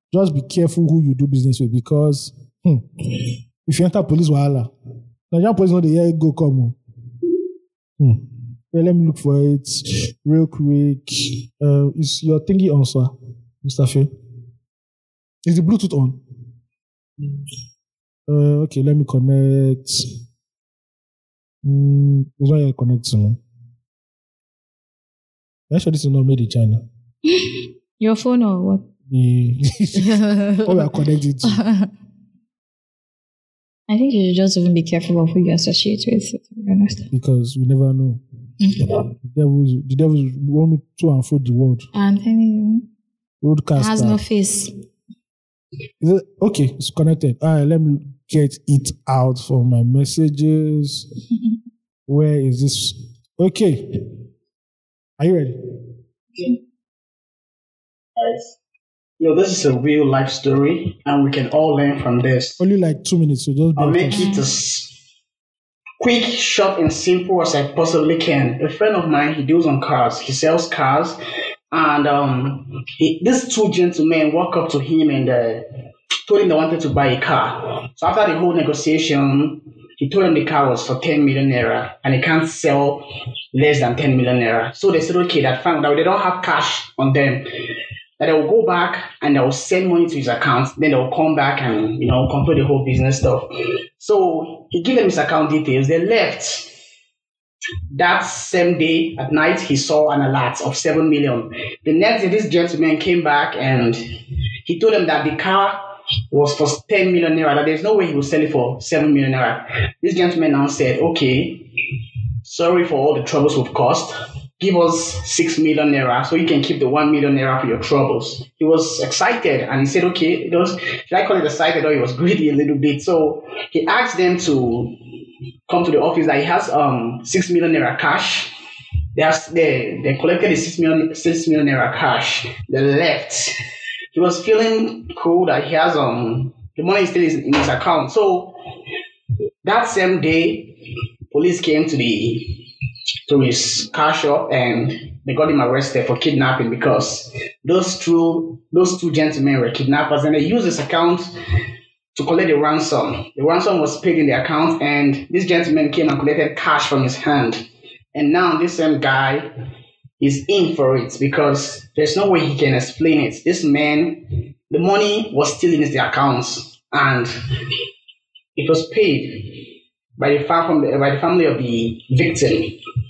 Just be careful who you do business with because hmm, if you enter police wahala, Nigerian police know the year go come. oh. Hmm. Well, let me look for it real quick. Uh, is your thingy on, sir, Mister Fay? Is the Bluetooth on? Uh, okay, let me connect. Mm, it's not yet connecting. I'm sure this is not made in China. Your phone or what? The what we are connected to. I think you should just even be careful of who you associate with. To be honest. because we never know. the devil's the devil's want me to and fro the world. I'm telling you. It Roadcaster. has no face. Is it- okay, it's connected. All right, let me get it out from my messages. Where is this? Okay. Are you ready? guys. Yo, this is a real life story, and we can all learn from this. Only like two minutes, so just be I'll on make time. it as quick, short, and simple as I possibly can. A friend of mine, he deals on cars. He sells cars, and um, he, these two gentlemen walk up to him and uh, told him they wanted to buy a car. So after the whole negotiation, he told him the car was for 10 million naira, and he can't sell less than 10 million naira. So they said, okay, that fine. That they don't have cash on them that they will go back and they will send money to his account. Then they will come back and you know complete the whole business stuff. So he gave them his account details. They left. That same day at night, he saw an alert of seven million. The next day, this gentleman came back and he told them that the car was for ten million naira. That there's no way he will sell it for seven million naira. This gentleman now said, "Okay, sorry for all the troubles we've caused. Give us six million naira so you can keep the one million naira for your troubles. He was excited and he said, okay, it was, should I call it excited or he was greedy a little bit? So he asked them to come to the office that he has um six million naira cash. They, has, they, they collected the six million, six million naira cash. They left. He was feeling cool that he has um the money still is in his account. So that same day, police came to the to his car shop and they got him arrested for kidnapping because those two those two gentlemen were kidnappers and they used his account to collect the ransom. The ransom was paid in the account and this gentleman came and collected cash from his hand. And now this same guy is in for it because there's no way he can explain it. This man, the money was still in his accounts and it was paid by the, fam- from the, by the family of the victim.